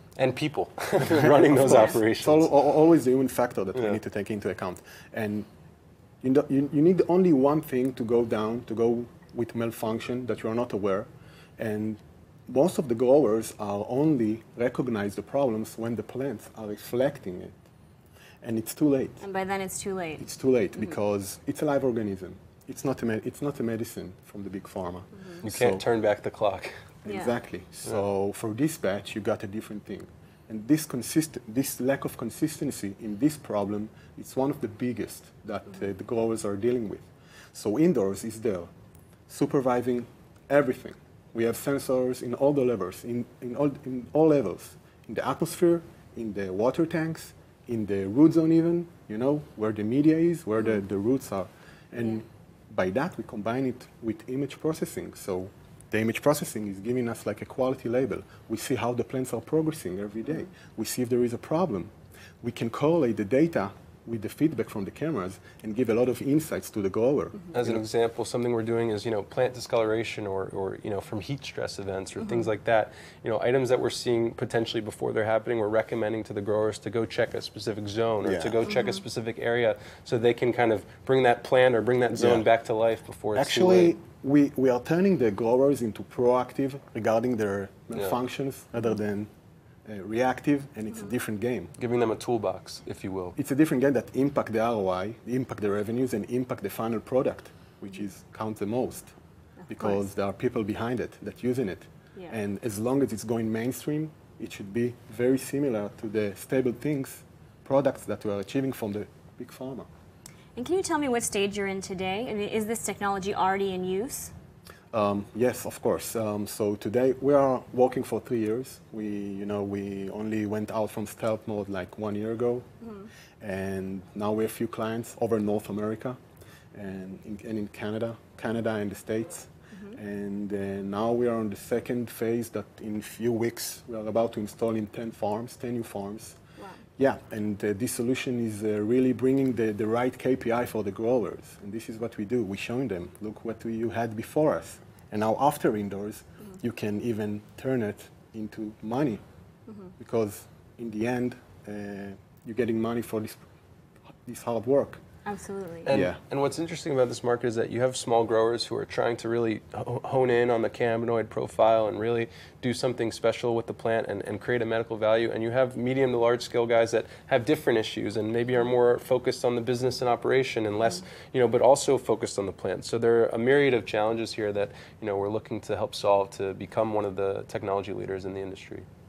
And people running those operations. It's always the human factor that yeah. we need to take into account. And you, you, you need only one thing to go down, to go with malfunction that you are not aware, and most of the growers are only recognize the problems when the plants are reflecting it. And it's too late. And by then it's too late. It's too late mm -hmm. because it's a live organism. It's not a, it's not a medicine from the big pharma. Mm -hmm. You can't so, turn back the clock. Exactly. Yeah. So for this batch, you got a different thing. And this, consist this lack of consistency in this problem is one of the biggest that uh, the growers are dealing with. So Indorz is there, supervising everything we have sensors in all the levels, in, in, all, in all levels, in the atmosphere, in the water tanks, in the root zone even, you know, where the media is, where the, the roots are. And yeah. by that, we combine it with image processing. So the image processing is giving us like a quality label. We see how the plants are progressing every day. We see if there is a problem. We can correlate the data with the feedback from the cameras and give a lot of insights to the grower. As an know? example, something we're doing is you know plant discoloration or, or you know from heat stress events or mm -hmm. things like that. You know items that we're seeing potentially before they're happening. We're recommending to the growers to go check a specific zone or yeah. to go check mm -hmm. a mm-hmm. specific area so they can kind of bring that plant or bring that zone yeah. back to life before it's actually. We, we are turning the growers into proactive regarding their functions yeah. rather than uh, reactive, and it's a different game. Giving them a toolbox, if you will. It's a different game that impact the ROI, impact the revenues, and impact the final product, which is count the most, because there are people behind it that using it. Yeah. And as long as it's going mainstream, it should be very similar to the stable things products that we are achieving from the big pharma. And can you tell me what stage you're in today? I mean, is this technology already in use? Um, yes, of course. Um, so today we are working for three years. We, you know, we only went out from stealth mode like one year ago, and now we have a few clients over North America, and in, and in Canada, Canada and the States. And uh, now we are on the second phase that in a few weeks we are about to install in 10 farms, 10 new farms. Yeah, and uh, this solution is uh, really bringing the, the right KPI for the growers. And this is what we do. We're showing them, look what we, you had before us. And now after Indorz, you can even turn it into money. Because in the end, uh, you're getting money for this, this hard work. Absolutely. And, Yeah. and what's interesting about this market is that you have small growers who are trying to really hone in on the cannabinoid profile and really do something special with the plant and, and create a medical value. And you have medium to large scale guys that have different issues and maybe are more focused on the business and operation and less, mm-hmm. you know, but also focused on the plant. So there are a myriad of challenges here that, you know, we're looking to help solve to become one of the technology leaders in the industry.